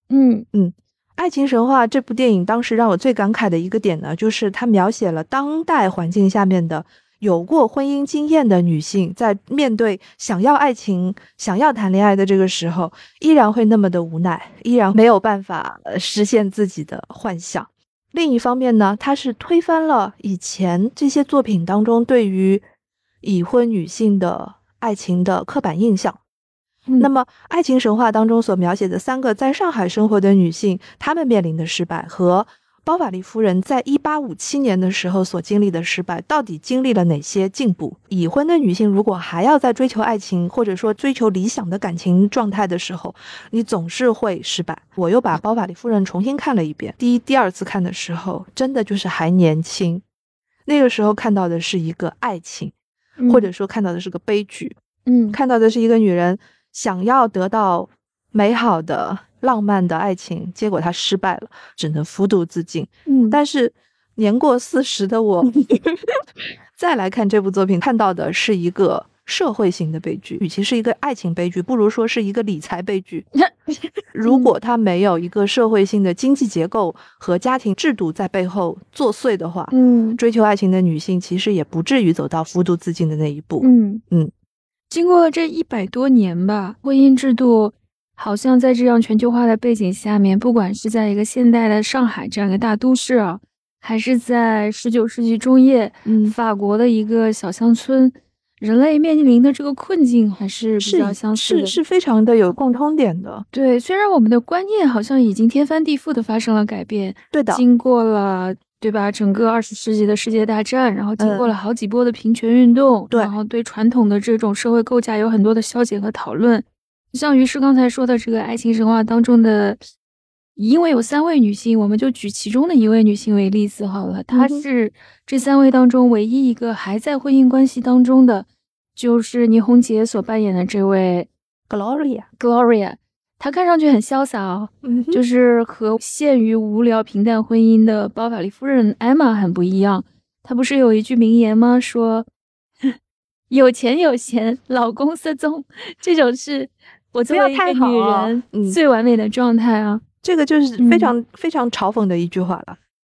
嗯， 《爱情神话》这部电影当时让我最感慨的一个点呢，就是它描写了当代环境下面的有过婚姻经验的女性，在面对想要爱情、想要谈恋爱的这个时候，依然会那么的无奈，依然没有办法呃实现自己的幻想。另一方面呢，它是推翻了以前这些作品当中对于已婚女性的爱情的刻板印象。那那么么，《爱情神话》当中所描写的三个在上海生活的女性，她们面临的失败和包法利夫人在一八五七年的时候所经历的失败，到底经历了哪些进步？已婚的女性如果还要在追求爱情或者说追求理想的感情状态的时候，你总是会失败。我又把《包法利夫人》重新看了一遍，第一、第二次看的时候，真的就是还年轻，那个时候看到的是一个爱情，或或者者说看到的是个悲剧。嗯看到的是一个女人想要得到美好的、浪漫的爱情，结果她失败了，只能服毒自尽。嗯但但是年过四十的我，再来看这部作品，看到的是一个社会性的悲剧，与其是一个爱情悲剧，不如说是一个理财悲剧。如果它没有一个社会性的经济结构和家庭制度在背后作祟的话，嗯追求爱情的女性其实也不至于走到服毒自尽的那一步。嗯嗯嗯，经过了这一百多年吧，婚姻制度好像在这样全球化的背景下面，不管是在一个现代的上海这样一个大都市啊，还是在十九世纪中叶嗯法国的一个小乡村，人类面临的这个困境还是比较相似是的。是非常的有共通点的，对，虽然我们的观念好像已经天翻地覆的发生了改变，对的，经过了对吧？整个二十世纪的世界大战，然后经嗯过了好几波的平权运动，对然后对传统的这种社会构架有很多的消解和讨论。就像于是刚才说的这个爱情神话当中的，因为有三位女性，我们就举其中的一位女性为例子好了。她嗯哼是这三位当中唯一一个还在婚姻关系当中的，就是倪虹洁所扮演的这位 Gloria， Gloria。她看上去很潇洒哦，嗯就就是和陷于无聊平淡婚姻的包法利夫人艾玛很不一样。她不是有一句名言吗？说 有钱有闲，老公失踪，这种是我作为一不个要太好女啊人嗯最完美的状态啊。这个就是非常、非常嘲讽的一句话了。